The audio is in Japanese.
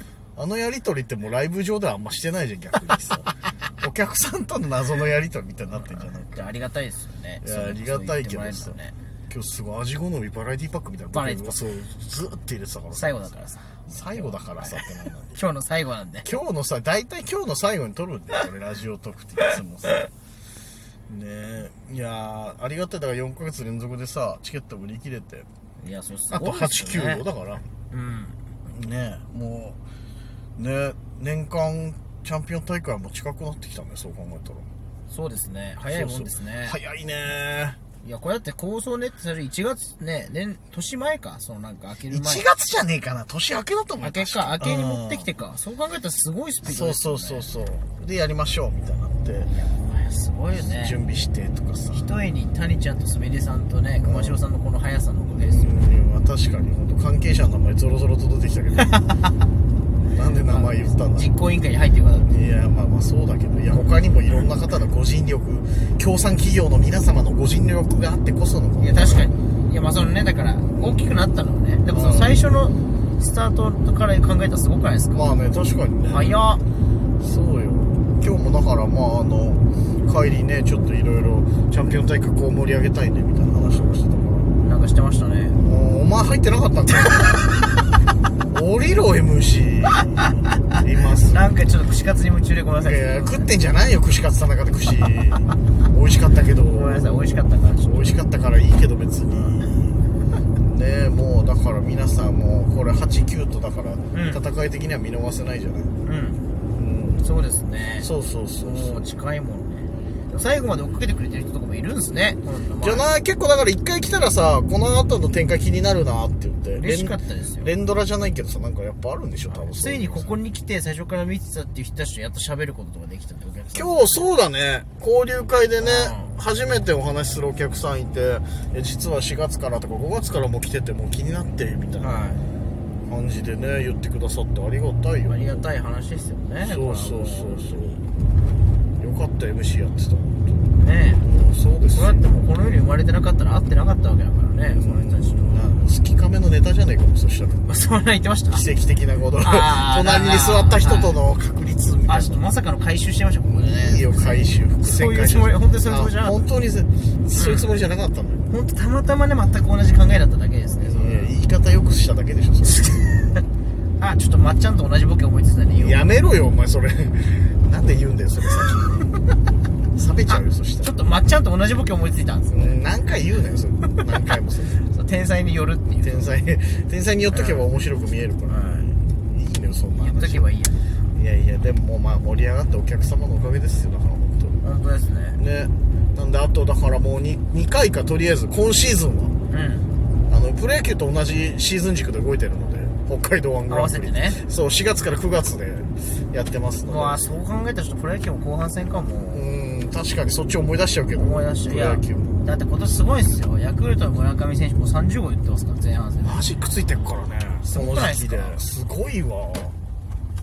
あのやり取りってもうライブ上ではあんましてないじゃん逆に さお客さんとの謎のやり取りみたいになってんじゃないでありがたいですよねいやそうありがたいけどそう言ってさもらえるのはね今日すごい味好みバラエティパックみたいなバラエティパックそうずーって入れてたからさ最後だからさ最後だからさってなんなんだよ今日の最後なんで今日のさ大体今日の最後に撮るんだよ俺ラジオトークっていつもさねえいやーありがたいだから4ヶ月連続でさチケット売り切れていやそれすあごといですよね89よだからうんねえもうねえ年間チャンピオン大会も近くなってきたねそう考えたらそうですね早いもんですねそうそう早いねいやこれだって構想ねってそれ1月ね年年前かそのなんか開ける1前月じゃねえかな年明けだと思う明けか明確けに持ってきてかそう考えたらすごいスピードそうですそようねそうそうでやりましょうみたいになって、いやお前すごいよね準備してとかさひとえに谷ちゃんとすみれさんとね熊代さんのこの速さのおかげですようんまあ確かに本当関係者の名前ゾロゾロと出てきたけど なんで名前言ったんだ実行委員会に入ってるからだっていやまあまあそうだけどいや他にもいろんな方のご尽力協賛企業の皆様のご尽力があってこそのいや確かにいやまあそのねだから大きくなったのはねでもその最初のスタートから考えたらすごくないですかまあね確かにね早っそうよ今日もだからまああの帰りねちょっといろいろチャンピオン大会こう盛り上げたいねみたいな話とかしてたからなんかしてましたねおお前入ってなかったん だよ降りろ MC いますなんかちょっと串カツに夢中でごめんないさいや食ってんじゃないよ串カツ田中で串美味しかったけどごめんなさい美味しかったからちょっ美味しかったからいいけど別にねえもうだから皆さんもうこれ89とだからん戦い的には見逃せないじゃない、とうんうん、そうですねそうそうそうそもうう近いもんねでも最後まで追っかけてくれてる人とかもいるんですねじゃいない結構だから一回来たらさこの後の展開気になるなって言って嬉しかったですよ連連ドラじゃないけどさなんかやっぱあるんでしょ多分ついにここに来て最初から見てたっていう人たちとやっと喋ることとかできたってお客さん今日そうだね交流会でねう初めてお話しするお客さんいてえ実は4月からとか5月からも来ててもう気になってるみたいなは感じでね言ってくださってありがたいいよありがたい話ですよねそうそうそうこそうよかった MC やってた本れはね当うんそうでえすこよれだってもうこの世に生まれてなかったら会ってなかったわけだからねその人たちとな好きかめのネタじゃねえかもそしたらまあそんなん言ってま した奇跡的なことあー 隣に座った人との確率みたあいちょっとまさかの回収してましたここでないいねよ回収伏線そういう回収つもり本当にそういうつもりじゃあなかった本当にせそういうつもりじゃなかったんだよ本当たまたまね全く同じ考えだっただけですねそいやれ言い方よくしただけでしょそれあちょっとまっちゃんと同じボケ思いついたね今やめろよお前それ なんで言うんだよそれ 先冷めちゃうよそしたちょらっとまっちゃんと同じボケ思いついたんですようん何回言うなよそれ何回もそれそう天才によるっていう天才天才によっとけば面白く見えるから、いいのよそんな言っと話けばいいやいやいやでももうまあ盛り上がってお客様のおかげですよだから本当本当ですねねなんであとだからもう 2, 2回かとりあえず今シーズンはうんあのプロ野球と同じシーズン軸で動いてるので北海道ワングランプリ合わせてそう4月から9月でやってますのうでわそう考えたらちょっとプロ野球も後半戦かうもーん確かにそっち思い出しちゃうけど思い出してプいロや野球もだって今年すごいですよヤクルトの村上選手もう30号打ってますから前半戦マジくっついてるからねその時期ですごいわ